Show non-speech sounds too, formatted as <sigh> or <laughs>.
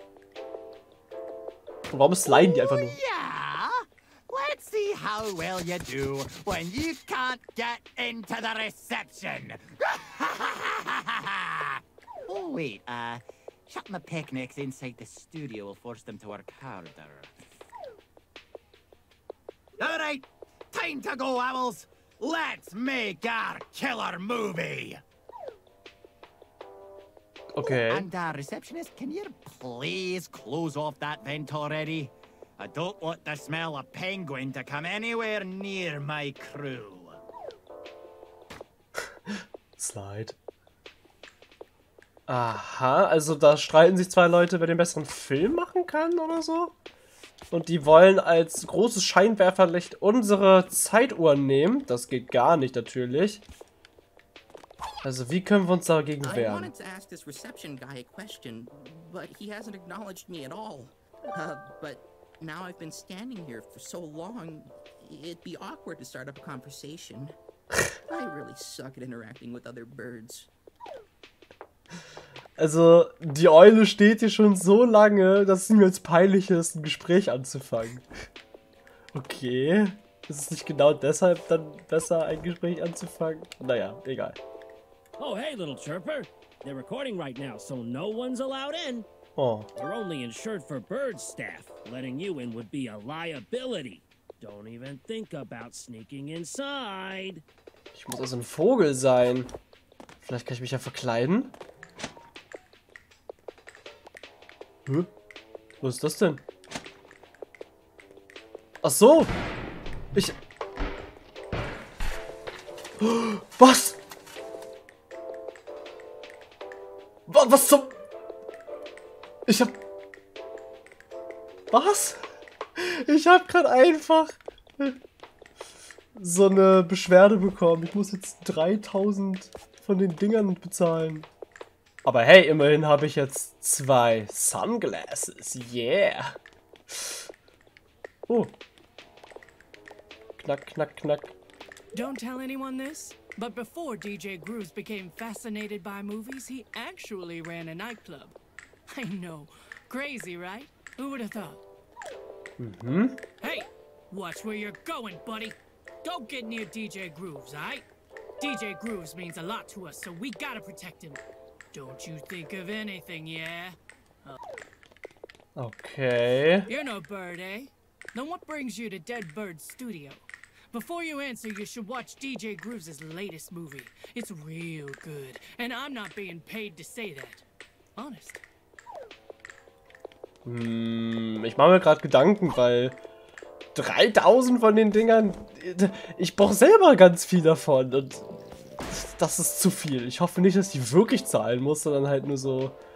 Und warum sliden die einfach nur? Yeah? Let's see how well you do when you can't get into the reception. <laughs> oh, wait, uh, shutting the picnics inside the studio will force them to work harder. All right, time to go, Owls. Let's make our killer movie. Okay. And, uh, receptionist, can you please close off that vent already? I don't want the smell of penguin to come anywhere near my crew. <laughs> Slide. Aha, also da streiten sich zwei Leute, wer den besseren Film machen kann oder so. Und die wollen als großes Scheinwerferlicht unsere Zeituhren nehmen. Das geht gar nicht natürlich. Also wie können wir uns dagegen I wehren? wanted to ask this reception guy a question, but he hasn't acknowledged me at all. Uh, but now I've been standing here for so long, it'd be awkward to start up a conversation. <laughs> I really suck at interacting with other birds. Also die Eule steht hier schon so lange, dass es mir jetzt peinlich ist, ein Gespräch anzufangen. Okay. Ist es nicht genau deshalb dann besser, ein Gespräch anzufangen? Naja, egal. Oh, hey, little chirper. They're recording right now, so no one's allowed in. Oh. They're only insured for bird staff. Letting you in would be a liability. Don't even think about sneaking inside. Ich muss also ein Vogel sein. Vielleicht kann ich mich ja verkleiden. Hä? Was ist das denn? Ach so. Ich... <gasps> Was? Was zum... Ich hab... Was? Ich hab gerade einfach so eine Beschwerde bekommen. Ich muss jetzt 3000 von den Dingern bezahlen. Aber hey, immerhin habe ich jetzt zwei Sunglasses. Yeah. Oh. Knack, knack, knack. Don't tell anyone this, but before DJ Grooves became fascinated by movies, he actually ran a nightclub. <laughs> I know. Crazy, right? Who would have thought? Mm-hmm. Hey, watch where you're going, buddy. Don't get near DJ Grooves, alright? DJ Grooves means a lot to us, so we gotta protect him. Don't you think of anything, yeah? Okay. You're no bird, eh? Then what brings you to Dead Bird Studio? Before you answer, you should watch DJ Grooves' latest movie. It's real good, and I'm not being paid to say that. Honest. Hm, ich mache mir gerade Gedanken, weil 3000 von den Dingern, ich brauche selber ganz viel davon und das ist zu viel. Ich hoffe nicht, dass ich wirklich zahlen muss, sondern halt nur so,